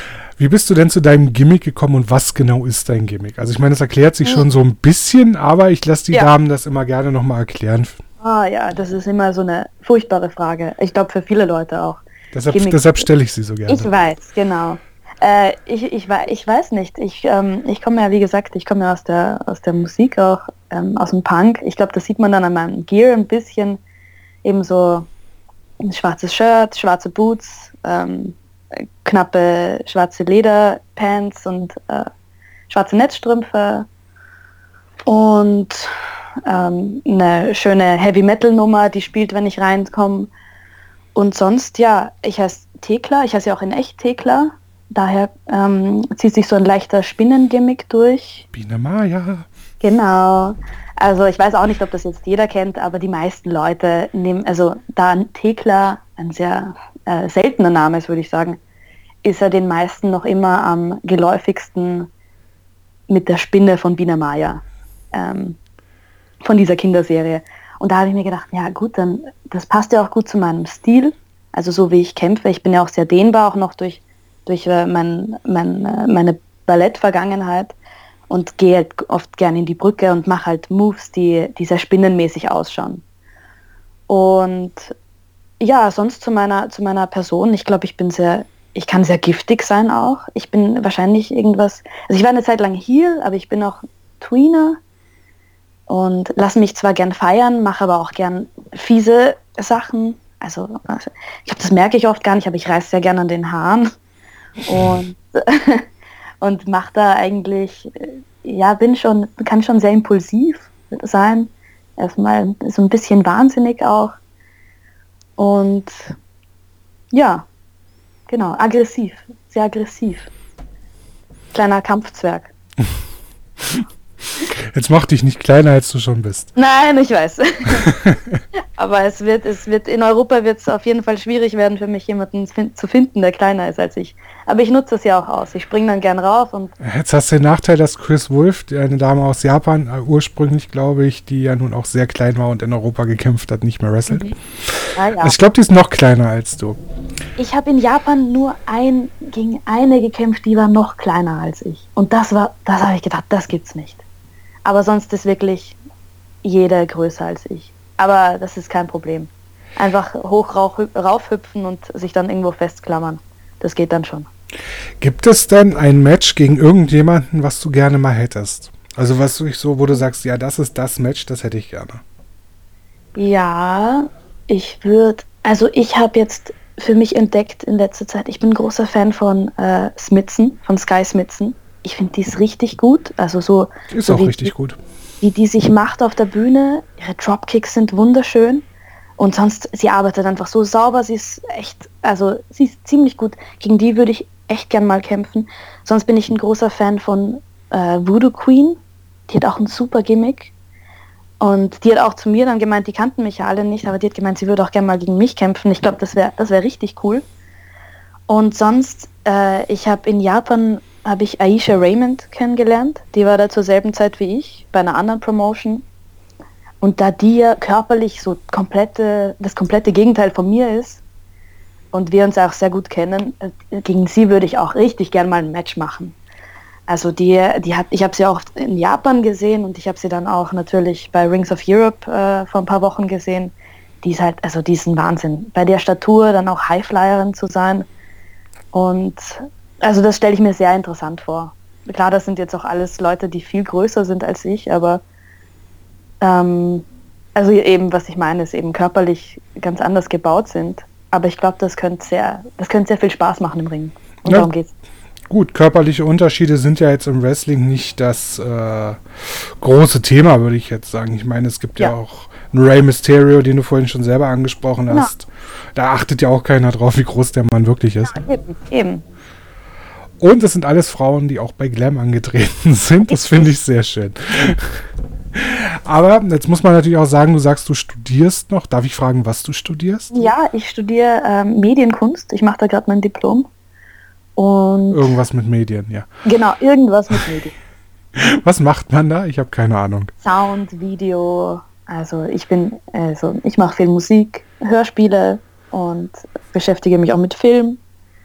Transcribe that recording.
Wie bist du denn zu deinem Gimmick gekommen und was genau ist dein Gimmick? Also ich meine, das erklärt sich schon so ein bisschen, aber ich lasse die ja. Damen das immer gerne nochmal erklären. Ah ja, das ist immer so eine furchtbare Frage. Ich glaube für viele Leute auch. Deshalb, deshalb stelle ich sie so gerne. Ich weiß, genau. Äh, ich, ich, ich weiß nicht. Ich, ähm, ich komme ja, wie gesagt, ich komme ja aus der, aus der Musik auch, ähm, aus dem Punk. Ich glaube, das sieht man dann an meinem Gear ein bisschen. Eben so ein schwarzes Shirt, schwarze Boots, ähm, knappe schwarze Lederpants und äh, schwarze Netzstrümpfe und ähm, eine schöne Heavy Metal Nummer, die spielt, wenn ich reinkomme. Und sonst, ja, ich heiße Thekla, ich heiße ja auch in echt Thekla. Daher ähm, zieht sich so ein leichter Spinnengimmick durch. Biene Maya. Genau. Also ich weiß auch nicht, ob das jetzt jeder kennt, aber die meisten Leute nehmen, also da Thekla ein sehr äh, seltener Name ist, würde ich sagen, ist er den meisten noch immer am geläufigsten mit der Spinne von Bina Maya, ähm, von dieser Kinderserie. Und da habe ich mir gedacht, ja gut, dann das passt ja auch gut zu meinem Stil, also so wie ich kämpfe. Ich bin ja auch sehr dehnbar, auch noch durch, durch äh, mein, mein, äh, meine Ballettvergangenheit und gehe halt oft gerne in die Brücke und mache halt Moves, die, die sehr spinnenmäßig ausschauen. Und ja, sonst zu meiner, zu meiner Person. Ich glaube, ich bin sehr ich kann sehr giftig sein auch. Ich bin wahrscheinlich irgendwas, also ich war eine Zeit lang hier, aber ich bin auch Tweener und lasse mich zwar gern feiern, mache aber auch gern fiese Sachen. Also ich glaube, das merke ich oft gar nicht, aber ich reiße sehr gern an den Haaren und, und mache da eigentlich, ja, bin schon, kann schon sehr impulsiv sein. Erstmal so ein bisschen wahnsinnig auch. Und ja, Genau, aggressiv, sehr aggressiv. Kleiner Kampfzwerg. Jetzt mach dich nicht kleiner, als du schon bist. Nein, ich weiß. Aber es wird, es wird, in Europa wird es auf jeden Fall schwierig werden für mich, jemanden zu finden, der kleiner ist als ich. Aber ich nutze es ja auch aus. Ich springe dann gern rauf und. Jetzt hast du den Nachteil, dass Chris Wolf, eine Dame aus Japan, äh, ursprünglich, glaube ich, die ja nun auch sehr klein war und in Europa gekämpft hat, nicht mehr wrestelt. Mhm. Ja, ja. Also ich glaube, die ist noch kleiner als du. Ich habe in Japan nur ein, gegen eine gekämpft, die war noch kleiner als ich. Und das war, das habe ich gedacht, das gibt's nicht. Aber sonst ist wirklich jeder größer als ich. Aber das ist kein Problem. Einfach hoch raufhüpfen und sich dann irgendwo festklammern. Das geht dann schon. Gibt es denn ein Match gegen irgendjemanden, was du gerne mal hättest? Also was du so, wo du sagst, ja, das ist das Match, das hätte ich gerne. Ja, ich würde, also ich habe jetzt für mich entdeckt in letzter Zeit, ich bin großer Fan von äh, Smitzen, von Sky Smitzen. Ich finde die ist richtig gut. Also so. Ist so auch richtig die, gut. Wie die sich macht auf der Bühne. Ihre Dropkicks sind wunderschön. Und sonst, sie arbeitet einfach so sauber. Sie ist echt, also sie ist ziemlich gut. Gegen die würde ich echt gern mal kämpfen. Sonst bin ich ein großer Fan von äh, Voodoo Queen. Die hat auch ein super Gimmick. Und die hat auch zu mir dann gemeint, die kannten mich ja alle nicht, aber die hat gemeint, sie würde auch gerne mal gegen mich kämpfen. Ich glaube, das wäre das wär richtig cool. Und sonst, äh, ich habe in Japan habe ich Aisha Raymond kennengelernt. Die war da zur selben Zeit wie ich, bei einer anderen Promotion. Und da die ja körperlich so komplette, das komplette Gegenteil von mir ist und wir uns auch sehr gut kennen, äh, gegen sie würde ich auch richtig gern mal ein Match machen. Also die, die hat, ich habe sie auch in Japan gesehen und ich habe sie dann auch natürlich bei Rings of Europe äh, vor ein paar Wochen gesehen. Die ist halt, also die ist ein Wahnsinn. Bei der Statur dann auch Highflyerin zu sein. Und also das stelle ich mir sehr interessant vor. Klar, das sind jetzt auch alles Leute, die viel größer sind als ich, aber ähm, also eben, was ich meine, ist eben körperlich ganz anders gebaut sind. Aber ich glaube, das könnte sehr, das könnte sehr viel Spaß machen im Ring. Und ja. darum geht's. Gut, körperliche Unterschiede sind ja jetzt im Wrestling nicht das äh, große Thema, würde ich jetzt sagen. Ich meine, es gibt ja, ja auch einen Rey Mysterio, den du vorhin schon selber angesprochen hast. Ja. Da achtet ja auch keiner drauf, wie groß der Mann wirklich ist. Eben, eben. Und es sind alles Frauen, die auch bei Glam angetreten sind. Das finde ich sehr schön. Aber jetzt muss man natürlich auch sagen, du sagst, du studierst noch. Darf ich fragen, was du studierst? Ja, ich studiere ähm, Medienkunst. Ich mache da gerade mein Diplom. Und irgendwas mit Medien, ja. Genau, irgendwas mit Medien. Was macht man da? Ich habe keine Ahnung. Sound, Video. Also ich bin, also ich mache viel Musik, Hörspiele und beschäftige mich auch mit Film